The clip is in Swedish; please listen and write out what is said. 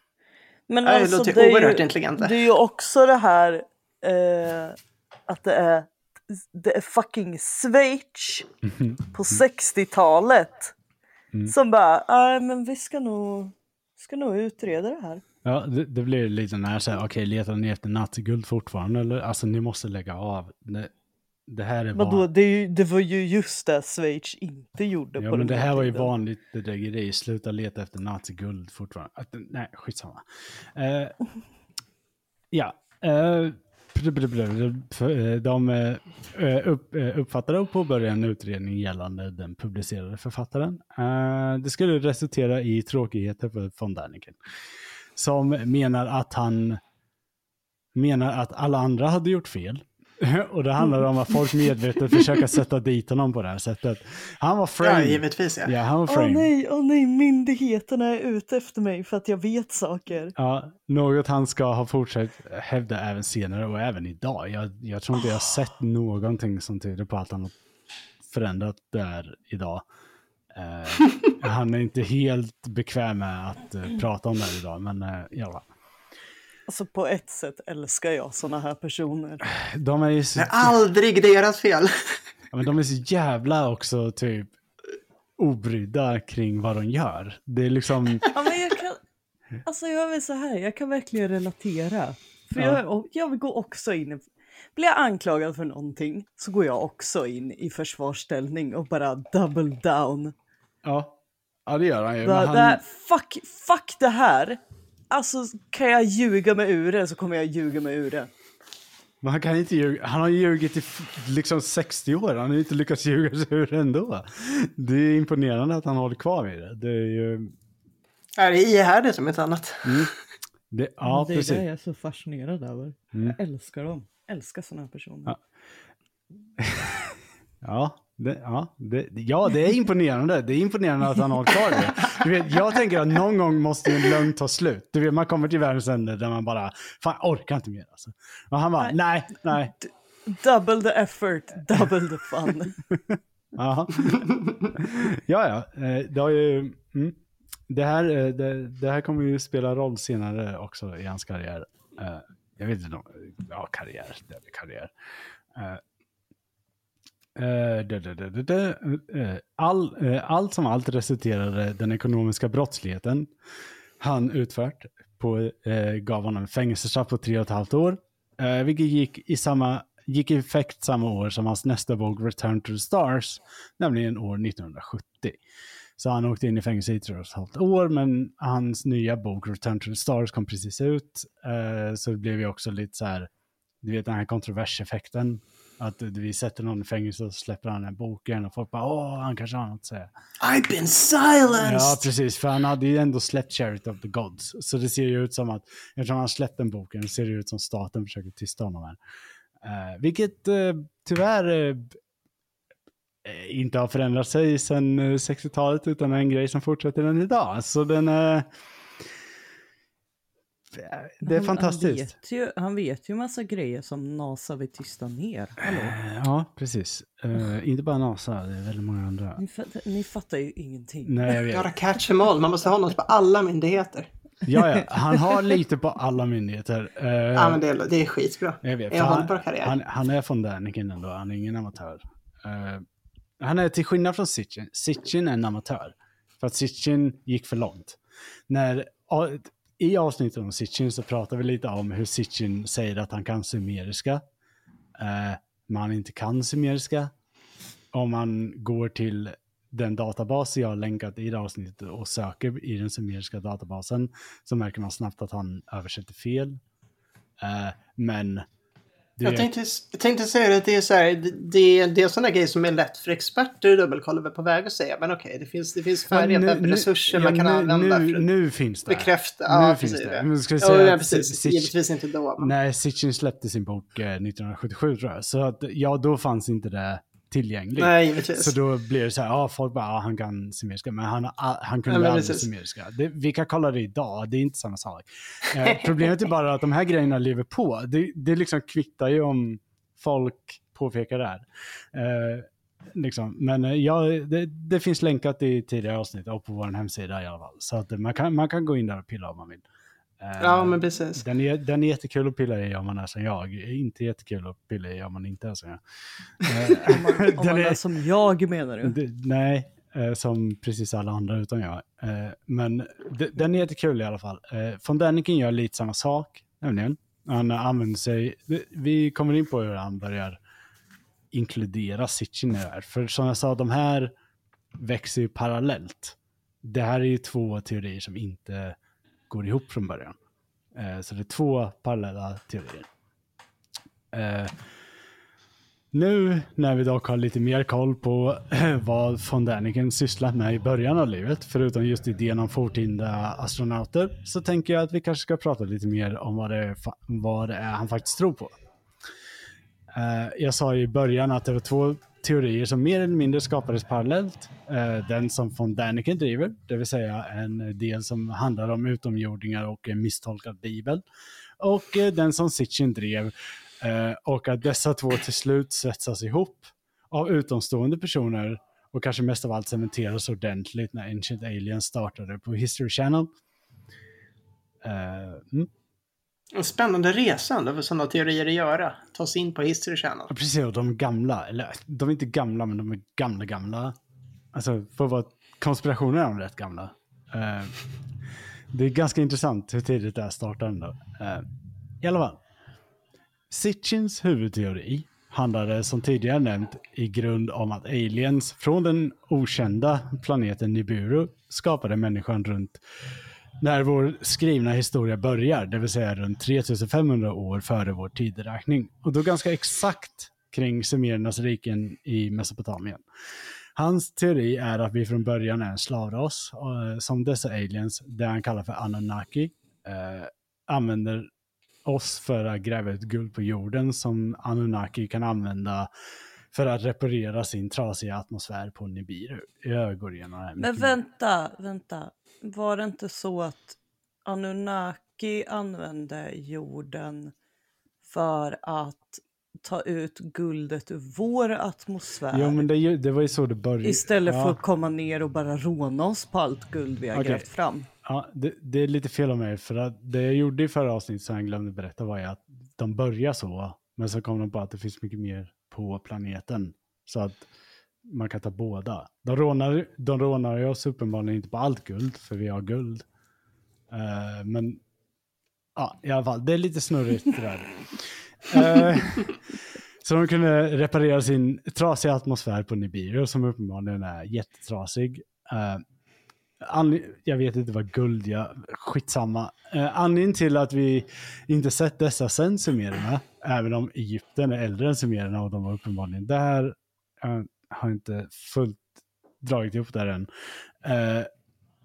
men det alltså låter det är, oerhört ju, intelligent. det är ju också det här eh, att det är, det är fucking Schweiz på 60-talet. Mm. Som bara, nej men vi ska nog, ska nog utreda det här. Ja, det, det blir lite när så här, okej, letar ni efter naziguld fortfarande eller? Alltså ni måste lägga av. Det, det här är Vadå, van... det, ju, det var ju just det Schweiz inte gjorde Ja, på men den det här var ju vanligt bedrägeri. Sluta leta efter naziguld fortfarande. Att, nej, skitsamma. Uh, ja. Uh, de upp, uppfattade och påbörjade en utredning gällande den publicerade författaren. Eh, det skulle resultera i tråkigheter för von Däniken. Som menar att han menar att alla andra hade gjort fel. Och det handlar om att folk medvetet försöker sätta dit honom på det här sättet. Han var ja, framed. givetvis ja. Ja, han var Åh framed. nej, åh nej, myndigheterna är ute efter mig för att jag vet saker. Ja, något han ska ha fortsatt hävda även senare och även idag. Jag, jag tror inte jag har sett någonting som tyder på att han har förändrat där idag. Eh, han är inte helt bekväm med att eh, prata om det här idag, men alla fall. Alltså på ett sätt älskar jag såna här personer. De är ju så, Det är aldrig deras fel. ja, men de är så jävla också typ obrydda kring vad de gör. Det är liksom, Ja, men jag kan, alltså jag är så här, jag kan verkligen relatera. För Ja. jag, jag går också in, i- blir jag anklagad för någonting så går jag också in i försvarsställning och bara double down. ja, ja det gör han ju. Det, Men han, det här, fuck, fuck det här! Alltså kan jag ljuga mig ur det så kommer jag ljuga mig ur det. men han kan inte ljuga. Han har ljugit i liksom 60 år. Han har inte lyckats ljuga sig ur det ändå. Det är imponerande att han håller kvar vid det. Det är ju... Ja, det är ihärdigt som ett annat. Det, ja, det är precis. det jag är så fascinerad över. Jag älskar dem. Älskar såna här personer. Ja. Ja det, ja, det, ja, det är imponerande. Det är imponerande att han har kvar det. Du vet, jag tänker att någon gång måste en lögn ta slut. Du vet, man kommer till världens ände där man bara, fan orkar inte mer alltså. Och han bara, nej, nej. Double the effort, double the fun. Ja, ja. eh, Det, har ju, mm. det, här, eh, det, det här kommer ju spela roll senare också i hans karriär. Eh, Jag vet inte ja karriär, det är karriär. Eh, eh, det, det, det, det, det, eh, Eh, eh, all, eh, allt som allt resulterade den ekonomiska brottsligheten han utfört på, gav honom fängelsestraff på tre och ett halvt år. Vilket gick i, samma, gick i effekt samma år som hans nästa bok Return to the Stars, nämligen år 1970. Så han åkte in i fängelse i tre och ett halvt år, men hans nya bok Return to the Stars kom precis ut. Så det blev ju också lite så här, du vet den här kontroverseffekten. Att vi sätter någon i fängelse och släpper han den här boken och folk bara åh, han kanske har något att säga. I've been silenced! Ja, precis. För han hade ju ändå släppt Charity of the Gods. Så det ser ju ut som att, eftersom han släppt den boken, ser det ut som staten försöker tysta honom här. Eh, vilket eh, tyvärr eh, inte har förändrat sig sedan eh, 60-talet, utan är en grej som fortsätter än idag. Så den. Det är Han- fantastiskt. Han vet, ju, han vet ju massa grejer som NASA vill tysta ner. Hallå? Eh, Ja, precis. Eh, inte bara NASA, det är väldigt många andra. Ni, fattar, ni fattar ju ingenting. Nej, jag vet. Catch them all. Man måste ha något på alla myndigheter. Ja, ja, han har lite på alla myndigheter. Eh, Ja, men det, är- det är skitbra. Jag vet. Hållbar han, karriär. han, han är från Däniken ändå, han är ingen amatör. Eh, han är till skillnad från Sitchin, Sitchin är en amatör. För att Sitchin gick för långt. När, i avsnittet om Sitchin så pratar vi lite om hur Sitchin säger att han kan sumeriska. Eh, men han inte kan sumeriska. Om man går till den databas jag har länkat i det avsnittet och söker i den sumeriska databasen så märker man snabbt att han översätter fel. Eh, men... Jag tänkte, tänkte säga att det är så här, det, det, är sådana grejer som är lätt för experter vi är på väg att säga. Men okej, det finns, det finns färdiga Ja, nu- webbresurser nu- man kan ja, nu, använda Nu, för att nu finns det. bekräfta. Nu Ja, finns det. Men ska Ja, säga ja, precis. Sitch- Givetvis inte då. Men... Nej, Sitchin släppte sin bok eh, 1977 tror jag. Så att, ja, då fanns inte det tillgängligt. Nej, givetvis. Så då blir det så här, ja, folk bara, ja, han kan sumeriska, men han, han kunde men aldrig. Det, vi kan kolla det idag, det är inte samma sak. Eh, problemet är bara att de här grejerna lever på. Det, det liksom kvittar ju om folk påpekar det här. Eh, liksom. Men eh, ja, det, det finns länkat i tidigare avsnitt och på vår hemsida i alla fall. Så att man kan, man kan gå in där och pilla om man vill. Eh, Ja, men precis. den är, den är jättekul att pilla i om man är som jag. Inte jättekul att pilla i om man inte är som jag. Eh, Om man, om man är- är som jag menar du? nej, eh, som precis alla andra utom jag. Eh, men de, den är jättekul i alla fall. Eh, von Däniken gör lite samma sak, nämligen. Han använder sig, vi kommer in på hur han börjar inkludera Sitchin i det här. För som jag sa, de här växer ju parallellt. Det här är ju två teorier som inte går ihop från början. Eh, så det är två parallella teorier. Eh, nu när vi dock har lite mer koll på vad von Däniken sysslat med i början av livet, förutom just idén om forntida astronauter, så tänker jag att vi kanske ska prata lite mer om vad det är, vad det är han faktiskt tror på. Eh, jag sa i början att det var två teorier som mer eller mindre skapades parallellt. Eh, den som von Däniken driver, det vill säga en del som handlar om utomjordingar och en misstolkad bibel. Och eh, den som Sitchin drev, eh, och att dessa två till slut svetsas ihop av utomstående personer och kanske mest av allt cementeras ordentligt när Ancient Aliens startade på History Channel. Mm. En spännande resa ändå för sådana teorier att göra. Ta sig in på History Channel. Ja, precis, och de gamla, eller de är inte gamla, men de är gamla, gamla. Alltså, för vad konspirationer är de rätt gamla. Uh, det är ganska intressant hur tidigt det här startar ändå. Uh, I alla fall. Sitchins huvudteori handlade som tidigare nämnt i grund om att aliens från den okända planeten Nibiru skapade människan runt när vår skrivna historia börjar, det vill säga runt 3500 år före vår tideräkning. Och då ganska exakt kring sumerernas riken i Mesopotamien. Hans teori är att vi från början är en slavras, eh, som dessa aliens, det han kallar för Anunnaki, eh, använder oss för att gräva ut guld på jorden som Anunnaki kan använda för att reparera sin trasiga atmosfär på Nibiru. Jag övergår igenom det här Men mycket mer. vänta, vänta. Var det inte så att Anunnaki använde jorden för att ta ut guldet ur vår atmosfär? Jo, men det, det var ju så det började. Istället ja. för att komma ner och bara råna oss på allt guld vi har Okej. grävt fram. Ja, det, det är lite fel av mig, för att det jag gjorde i förra avsnittet som jag glömde berätta var ju att de börjar så, men så kom de på att det finns mycket mer på planeten. Så att man kan ta båda. De rånar, de rånar ju oss uppenbarligen inte på allt guld, för vi har guld. Eh, men ja, i alla fall, det är lite snurrigt det där. Eh, så de kunde reparera sin trasiga atmosfär på Nibiru, som uppenbarligen är jättetrasig. Eh, jag vet inte vad guld jag... Skitsamma. Eh, anledningen till att vi inte sett dessa sen sumererna, även om Egypten är äldre än sumererna och de var uppenbarligen där, jag har inte fullt dragit ihop där än, eh,